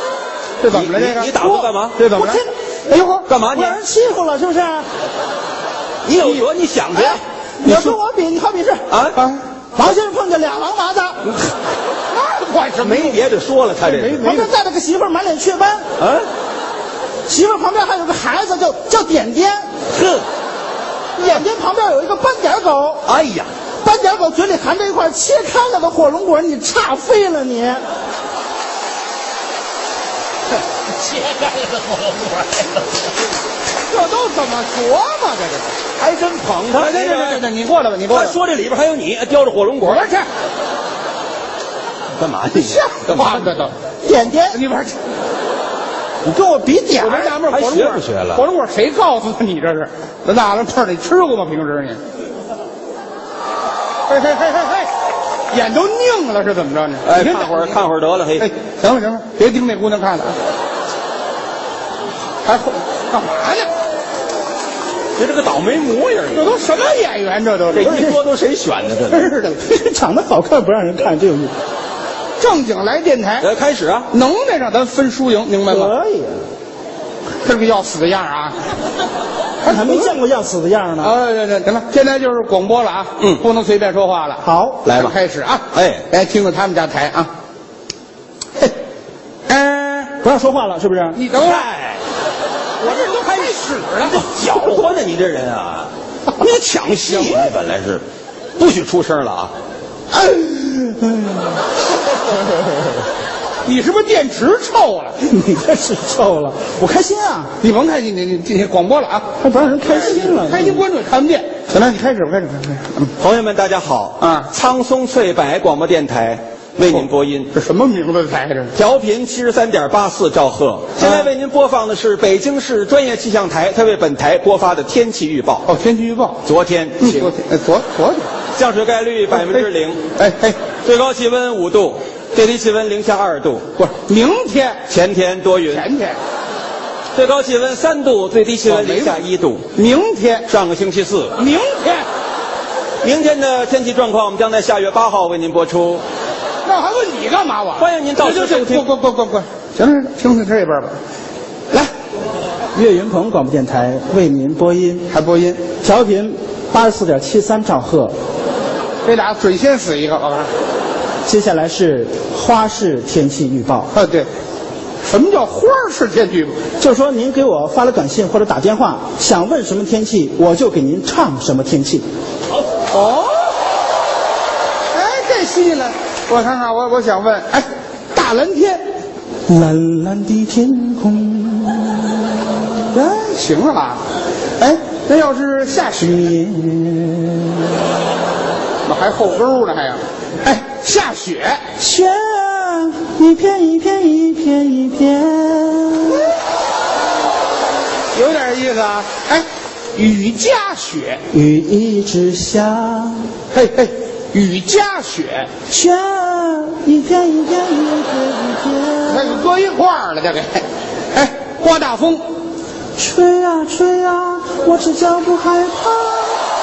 这怎么了？你这个你打算干嘛这怎么了我？哎呦，干嘛你让？人欺负了是不是？你有辙，你想去哎，你要跟我比，你好比是啊？啊，王先生碰见俩王麻子，那管什么？没别的说了，他这没个旁边带了个媳妇儿，满脸雀斑，啊，媳妇儿旁边还有个孩子叫叫点点，哼，眼睛旁边有一个斑点狗，哎呀，斑点狗嘴里含着一块切开了的火龙果，你差飞了 你。这都怎么琢磨的？这还真捧个，他。哎哎对对对对，你过来吧，你过他来。说这里边还有你哎叼着火龙果我，去，干嘛你 像话吗？这都，点点，你玩去，你跟我比点儿我没纳闷还火龙学果不学了火龙果谁告诉你这是？那大了泡你吃过吗？平时你？嘿嘿嘿嘿嘿，眼都拧了是怎么着呢？哎，你看会儿你看会儿得了，嘿哎，，行了行了，别盯那姑娘看了啊。还会干嘛呢？你这个倒霉模样，啊这都什么演员？这都这是一桌都谁选的？这都真是的，长得好看不让人看，这有意思。正经来电台，来开始啊！能耐让咱分输赢，明白吗？可以，这个要死的样儿啊！他还没见过要死的样呢。啊，那那行了，现在就是广播了啊，嗯不能随便说话了。好，来吧开始啊！哎来听听他们家台啊。嘿，哎，不让说话了，是不是？你等会哎儿，我这都开始了，搅和呢，你这人啊，你抢戏，你本来是不许出声了啊！你是不是电池臭了？你这是臭了，我开心啊，你甭开心，你你这广播了啊，还不让人开心了。开心关注看不见。行了，你开始吧，开始吧，开始吧。嗯朋友们，大家好啊苍松翠柏广播电台为您播音，这什么名字的台这是？调频七十三点八四兆赫。现在为您播放的是北京市专业气象台，它为本台播发的天气预报。哦，天气预报。昨天嗯晴昨，天，哎昨昨天，降水概率百分之零，哎嗯哎，最高气温五度，最低气温零下二度。不是明天，前天多云，前天，最高气温三度，最低气温零哦下一度。明天，上个星期四，明天，明天的天气状况，我们将在下月八号为您播出。那还问你干嘛我？欢迎您到这时这收这听滚滚滚滚，行了，行了听听这边吧。来，岳云鹏广播电台为您播音，还播音，调频八十四点七三兆赫。这俩准先死一个，我告诉你。接下来是花式天气预报，啊，对，什么叫花儿式天气？就是说您给我发了短信或者打电话，想问什么天气，我就给您唱什么天气。哦，哎，这吸引了。我看看，我我想问，哎，大蓝天，蓝蓝的天空，哎，行了吧？哎，那要是下雪，雪怎么还后沟呢？还有，哎，下雪，雪啊，一片一片一片一片。有点意思啊。哎，雨夹雪，雨一直下，嘿嘿，雨夹雪，雪一片一片一片一那片，就搁一块儿了，这给。哎，刮大风，吹啊吹啊，我只脚不害怕。